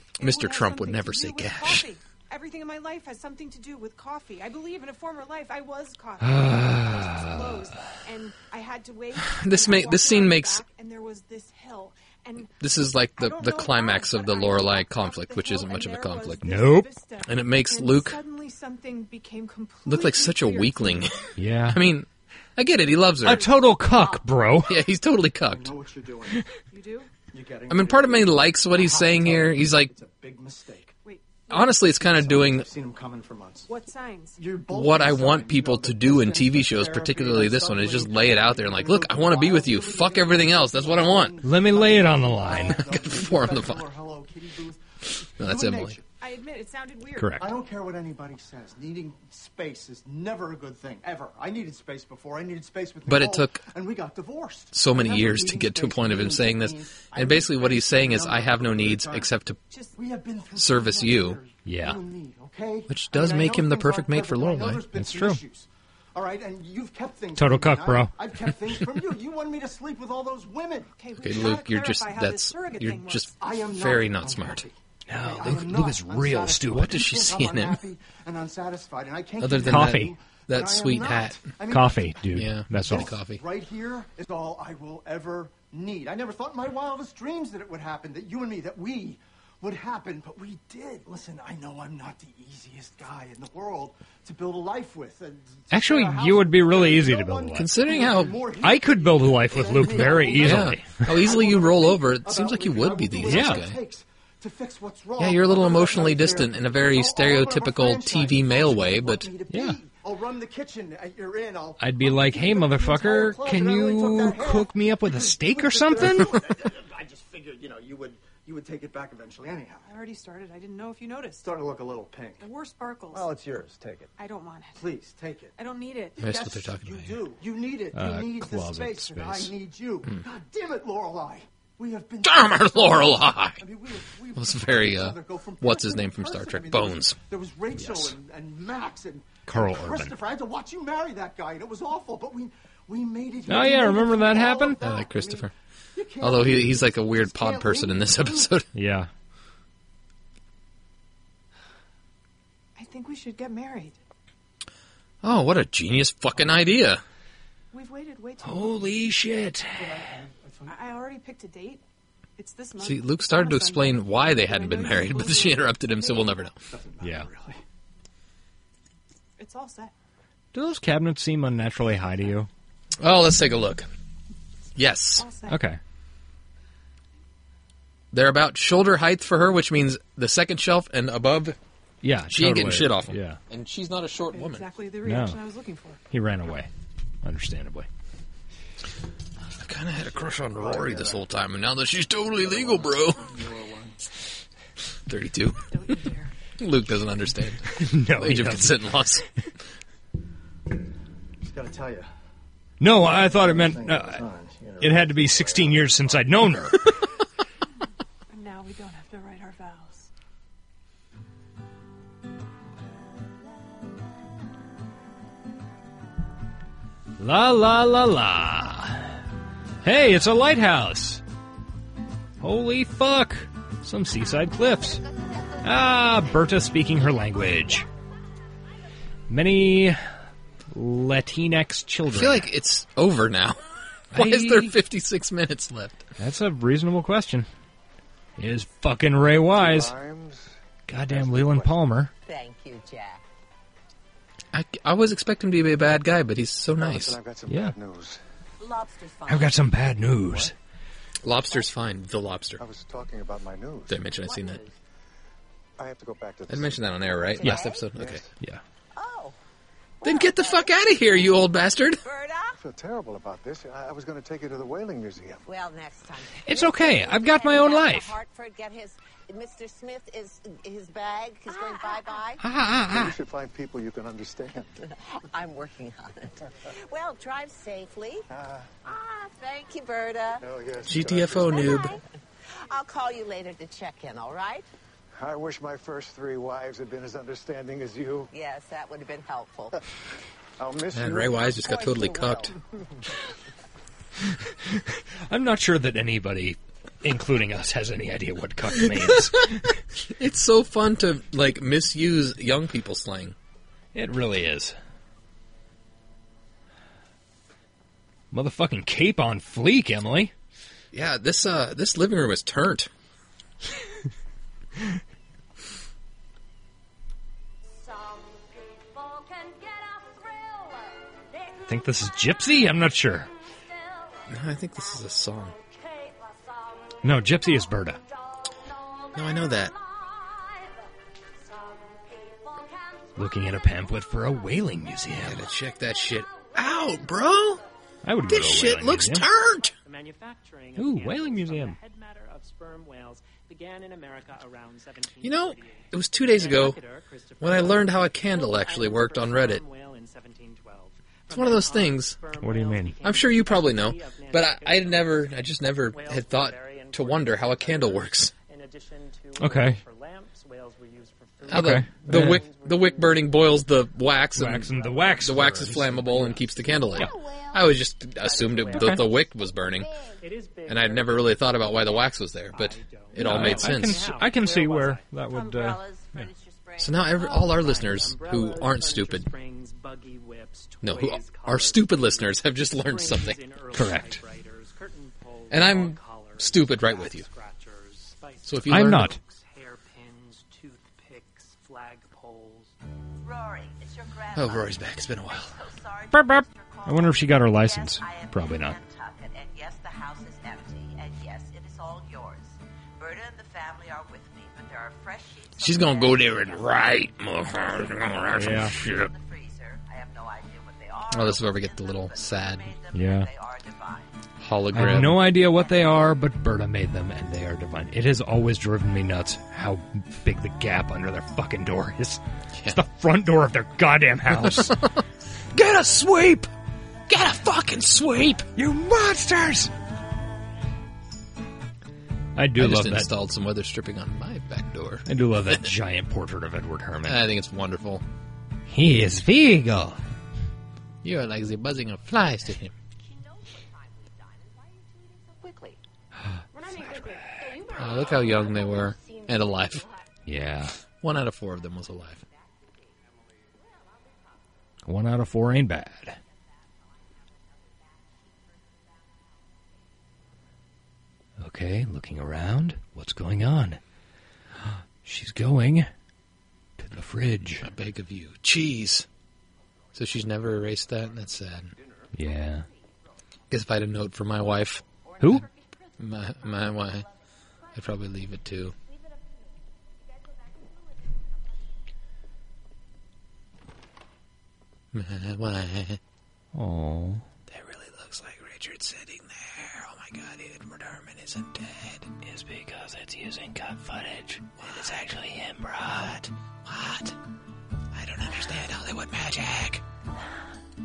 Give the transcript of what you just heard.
Mr. It has Trump would something never to say do with gash. coffee. Everything in my life has something to do with coffee. I believe in a former life I was coffee. I was closed, and I had to wait. Ah. This and I ma- this walked scene around the makes- back, and there was this hill, and This is like the, the climax of the Lorelei conflict, which isn't much of a conflict. Nope. And it makes and Luke Suddenly, something became completely look like such a clear. weakling. Yeah. I mean, I get it. He loves her. A total cuck, bro. yeah, he's totally cucked. Know what you're doing. You do? You're getting. I mean, part of me likes what he's saying here. He's like, big mistake. honestly, it's kind of doing I've seen him coming for months. What signs? You're both what I want people to do in TV shows, particularly this one, is just lay it out there and like, look, I want to be with you. Fuck everything else. That's what I want. Let me lay it on the line. Good form the fuck. Hello, Kitty Booth. No, that's Human Emily. nature. I admit it sounded weird. Correct. I don't care what anybody says. Needing space is never a good thing, ever. I needed space before. I needed space with But it Nicole, took and we got divorced. So many Remember, years to needing get to a space point of him really saying this. means I And need basically, what he's space saying for is, a I have no number of needs times. except to We have been through service so much you. here. Yeah. You and me, okay? Which does I make know him the things aren't perfect mate for perfect. I know Lorelai. there's been That's some true. issues. All right, and you've kept things. Total from me. cuck, bro. I've- I've kept things from you. You wanted me to sleep with all those women. Okay, we Okay, gotta Luke, you're just clarify how this that's surrogate you're thing works. just I am not very not smart. No, I Luke- am Luke not is real unsatisfied. stupid. What does she I'm see in him? unhappy And unsatisfied, and I can't Other keep than it Coffee. that, I that am sweet not. hat. I mean- Coffee, dude. Yeah, That's get a all. coffee. Right here is all I will ever need. I never thought in my wildest dreams that it would happen, that you and me, that we would happen, but we did. Listen, I know I'm not the easiest guy in the world to build a life with. and to Actually, share a you house would be really easy to build a life. Considering how I could build a life with Luke very easily. Yeah. How easily you roll over. It seems like you would be the with. easiest Whatever it guy. takes to fix what's wrong. Yeah, you're a little Whatever that emotionally means there. distant in a very stereotypical TV male way, but yeah. I'll run the kitchen at your inn. I'll I'd be like, hey, motherfucker, can you cook me up with a steak or something? I just figured, you know, you would you would take it back eventually anyhow. I already started. I didn't know if you noticed. Starting to look a little pink. There were sparkles. Well, it's yours. Take it. I don't want it. Please take it. I don't need it. That's what they're talking you about. do. You need it. Uh, you need the closet space, and I space. need you. Hmm. God damn it, Lorelai. We have been. Damn her, Lorelei! I mean, we have, we It was very, uh, what's his name from Star Trek? Bones. There was Rachel Yes. and, and Max and Carl and Urban. Christopher. I had to watch you marry that guy, and it was awful. But we we made it. Oh, here. yeah, We remember made that it through all happened? of I that. like Uh, Christopher. You can't Although he, leave. he's like a You weird just pod can't Mm. person in leave. this episode. Yeah. I think we should get married. Oh, what a genius fucking idea. We've waited way Oh. too long. Holy shit. I I already picked a date. It's this month. See, Luke started to It's on a Sunday. explain why they hadn't been married, but she interrupted him, so we'll never know. Yeah. It's all set. Do those cabinets seem unnaturally high to you? Oh, let's take a look. Yes. Okay. They're about shoulder height for her, which means the second shelf and above. Yeah, She ain't getting totally. shit off 'em. Yeah. And she's not a short woman. Exactly the No. reaction I was looking for. He ran away, understandably. I kind of had a crush on Rory this whole time, and now that she's totally legal, bro. 32. Luke doesn't understand. No, he Age of doesn't. consent laws. Just gotta tell you. No, I thought it meant uh, it had to be 16 years since I'd known her. And now we don't have to write our vows. la la la la. Hey, it's a lighthouse. Holy fuck! Some seaside cliffs. Ah, Berta speaking her language. Many Latinx I children. feel like it's over now. Why is there 56 minutes left? That's a reasonable question. Is fucking Ray Wise? Goddamn Leland Palmer. Thank you, Jack. I, I always expect him to be a bad guy, but he's so nice. Listen, I've got some Yeah. bad news. Lobster's fine. I've got some bad news. Lobster's fine. The lobster. I was talking about my news. Did I mention I'd seen that? I have to go back to the I'd mentioned that on air, right? Yeah. Last episode? Okay. Yeah. Then get the fuck out of here, you old bastard! I feel terrible about this. I, I was going to take you to the Whaling Museum. Well, next time. It's okay. I've got my own Down to life. Hartford, get his. Mr. Smith is his bag. He's going Ah. bye bye. You should find people you can understand. I'm working on it. Well, drive safely. ah, thank you, Berta. Oh, yes. GTFO noob. I'll call you later to check in. All right? I wish my first three wives had been as understanding as you. Yes, that would have been helpful. I'll miss Man, you. Oh, Ray Wise just got Quite totally so cucked. I'm not sure that anybody, including us, has any idea what cuck means. It's so fun to, like, misuse young people slang. it really is. Motherfucking cape on fleek, Emily. Yeah, this, uh, this living room is turned. Think this is Gypsy? I'm not sure. No, I think this is a song. No, Gypsy is Berta. No, I know that. Looking at a pamphlet for a whaling museum. Gotta check that shit out, bro! I would go This to a shit whaling looks museum. turned! The manufacturing Ooh, of the whaling animals from museum. The head matter of sperm whales began in America around 17. You know, it was two days ago when I learned how a candle actually worked on Reddit. It's one of those things. What do you mean? I'm sure you probably know, but I, I never, I just never had thought to wonder how a candle works. In addition to Okay. whales for lamps, whales were used for food. How the, the Yeah. wick, the wick burning boils the wax, Wax and the wax the wax is burns. flammable and keeps the candle lit. I always just assumed it, Okay. the, the wick was burning, It is big. and I'd never really thought about why the wax was there. But It all No, made I can sense. s- I can see where that would. Uh, yeah. So now every, all our listeners who aren't stupid, no, who are stupid listeners, have just learned something. Correct. And I'm stupid right with you. So if you I'm learn- not. Hairpins, toothpicks, flagpoles. Rory, it's your grandma. Oh, Rory's back. It's been a while. So sorry. Burp, burp. I wonder if she got her license. Probably not. Nantucket, and yes, the house is empty, and yes, it is all yours. Berta and the family are with me, but there are fresh sheets. She's gonna go there and write, motherfucker. She's gonna write some Yeah. shit. Oh, this is where we get the little sad Yeah. I hologram. have no idea what they are, but Berta made them, and they are divine. It has always driven me nuts how big the gap under their fucking door is. It's the front door of their goddamn house. Get a sweep! Get a fucking sweep! You monsters! I do I love just that. installed some weather stripping on my back door. I do love that giant portrait of Edward Herman. I think it's wonderful. he is vegan. You are like the buzzing of flies to him. Quickly. Oh, look how young they were and alive. Yeah. One out of four of them was alive. One out of four ain't bad. Okay, looking around. What's going on? She's going to the fridge. I beg of you. Cheese! So she's never erased that? That's sad. Yeah. Guess if I had a note for my wife. Who? My, my wife. I'd probably leave it too. My wife. Oh. That really looks like Richard sitting there. Oh my god, Edward Herman isn't dead. Is because it's using cut footage. And it's actually him, bro. What? What? I don't understand Hollywood magic.